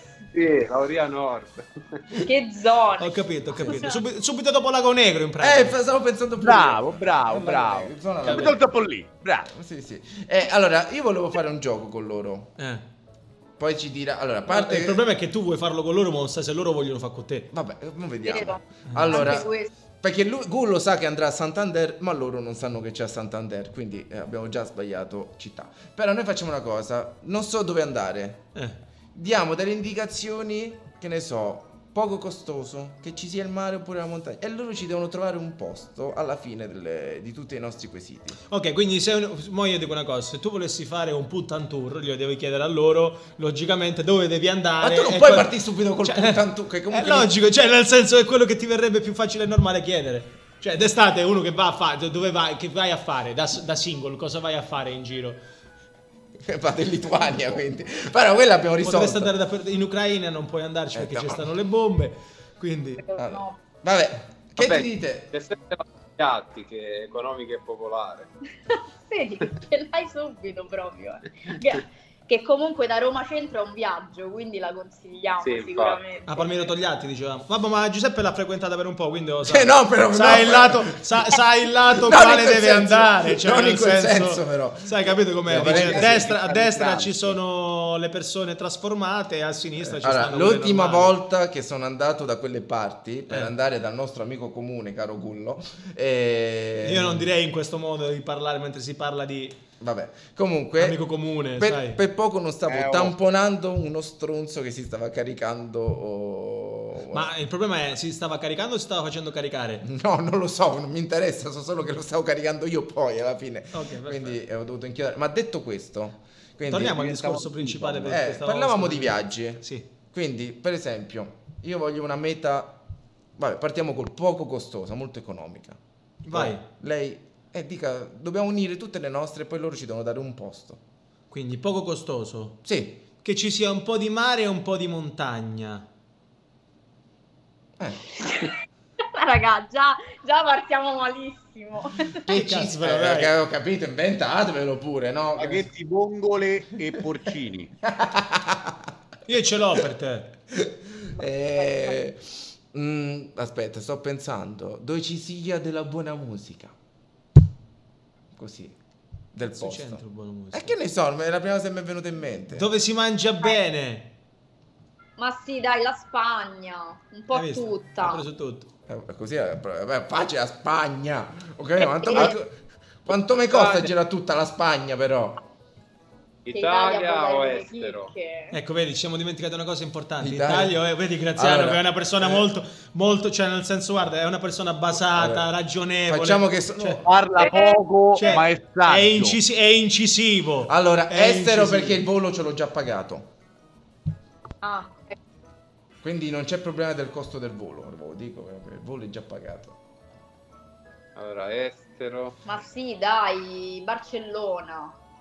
Sì, Lauria Nord. Che zona! Ho capito, ho capito. Subi- subito dopo Lago Negro, in Eh, pratica. fa- stavo pensando pure Bravo, io. bravo, Eh, bravo. vabbè, zona Subito la- il topo lì. Bravo. Sì, sì. Eh, allora, io volevo fare un gioco con loro. Eh. Poi ci dirà. Allora, a Parte... parte. Eh, Il problema è che tu vuoi farlo con loro, ma non sai se loro vogliono far con te. Vabbè, eh, non vediamo. Vero. Allora, Anche questo. perché lui, Gu lo sa che andrà a Santander, ma loro non sanno che c'è a Santander, quindi eh, abbiamo già sbagliato città. Però noi facciamo una cosa, non so dove andare. Eh. Diamo delle indicazioni, che ne so, poco costoso, che ci sia il mare oppure la montagna. E loro ci devono trovare un posto alla fine delle- di tutti i nostri quesiti. Ok, quindi se un- mo io dico una cosa, se tu volessi fare un put and tour, glielo devi chiedere a loro, logicamente dove devi andare. Ma tu non e puoi qual- partire subito col punt and tour, che comunque- È logico, cioè nel senso è quello che ti verrebbe più facile e normale chiedere. Cioè, d'estate uno che va a fare, dove vai, che vai a fare da, da single, cosa vai a fare in giro? Fate in Lituania, quindi. Però quella abbiamo Potresti risolto. andare da- in Ucraina, non puoi andarci Eh, perché ci no. stanno le bombe, quindi... Allora, No. Vabbè, che Vabbè, ti dite? C'è sempre la piatti che è economica e popolare. Vedi, ce l'hai subito proprio. eh. Che, che comunque da Roma Centro è un viaggio, quindi la consigliamo Sì, infatti. sicuramente. A Palmiro Togliatti dicevamo. Vabbè, ma Giuseppe l'ha frequentata per un po', quindi lo sa. Eh, no, però, sa no, il però. lato, sa, sa il lato Non in quale quel deve senso, andare. Cioè, non in nel quel senso- senso, però. Sai, capito com'è? No, Dice, perché a destra, si a fa destra entrambi. ci sono le persone trasformate, e a sinistra ci Allora, stanno quelle l'ultima normali. volta che sono andato da quelle parti per Eh. andare dal nostro amico comune, caro Gullo. eh, Io non direi in questo modo di parlare mentre si parla di Vabbè, comunque. amico comune, sai. per, per poco non stavo Eh, oh. tamponando uno stronzo che si stava caricando. oh, Ma il problema è, si stava caricando o si stava facendo caricare? No, non lo so, non mi interessa, so solo che lo stavo caricando io poi alla fine. Ok, perfetto. quindi eh, ho dovuto inchiodare. Ma detto questo, quindi, Torniamo al diventavo discorso principale. stupido. per eh, cui stavamo parlavamo di discutendo. viaggi. Sì. Quindi, per esempio, io voglio una meta. Vabbè, partiamo col poco costosa, molto economica. Vai. Poi Lei, eh, dica, dobbiamo unire tutte le nostre e poi loro ci devono dare un posto. Quindi poco costoso. Sì, Che ci sia un po' di mare e un po' di montagna. eh. Raga, già, già partiamo malissimo. Che ci cazzo, eh, dai. che avevo capito, inventatevelo pure, no? Spaghetti vongole e porcini. Eh, Io ce l'ho per te. Eh, mm, aspetta, sto pensando dove ci sia della buona musica. Così, del Sul centro, posto. buona musica. E Eh, che ne so, è la prima cosa che mi è venuta in mente. Dove si mangia bene. Ma sì, dai, la Spagna, un po' Hai visto? Ho tutta. preso tutto. Eh, Così è è facile la Spagna. Ok, quanto, Eh. mi, co- quanto mi costa Dai. girare tutta la Spagna però? Che può Italia o dare due estero? chicche. Ecco, vedi, ci siamo dimenticati una cosa importante. L'Italia- Italia, eh, vedi, Graziano, Allora, che è una persona eh. molto, molto, cioè, nel senso, guarda, è una persona basata, Allora, ragionevole. facciamo che sono- Cioè, Parla poco, cioè, ma è saggio. è, incisi- è incisivo. Allora, È estero incisivo. perché il volo ce l'ho già pagato. Ah, ok. Quindi non c'è problema del costo del volo, ve lo dico, perché il volo è già pagato. Allora, estero. ma sì, dai, Barcellona,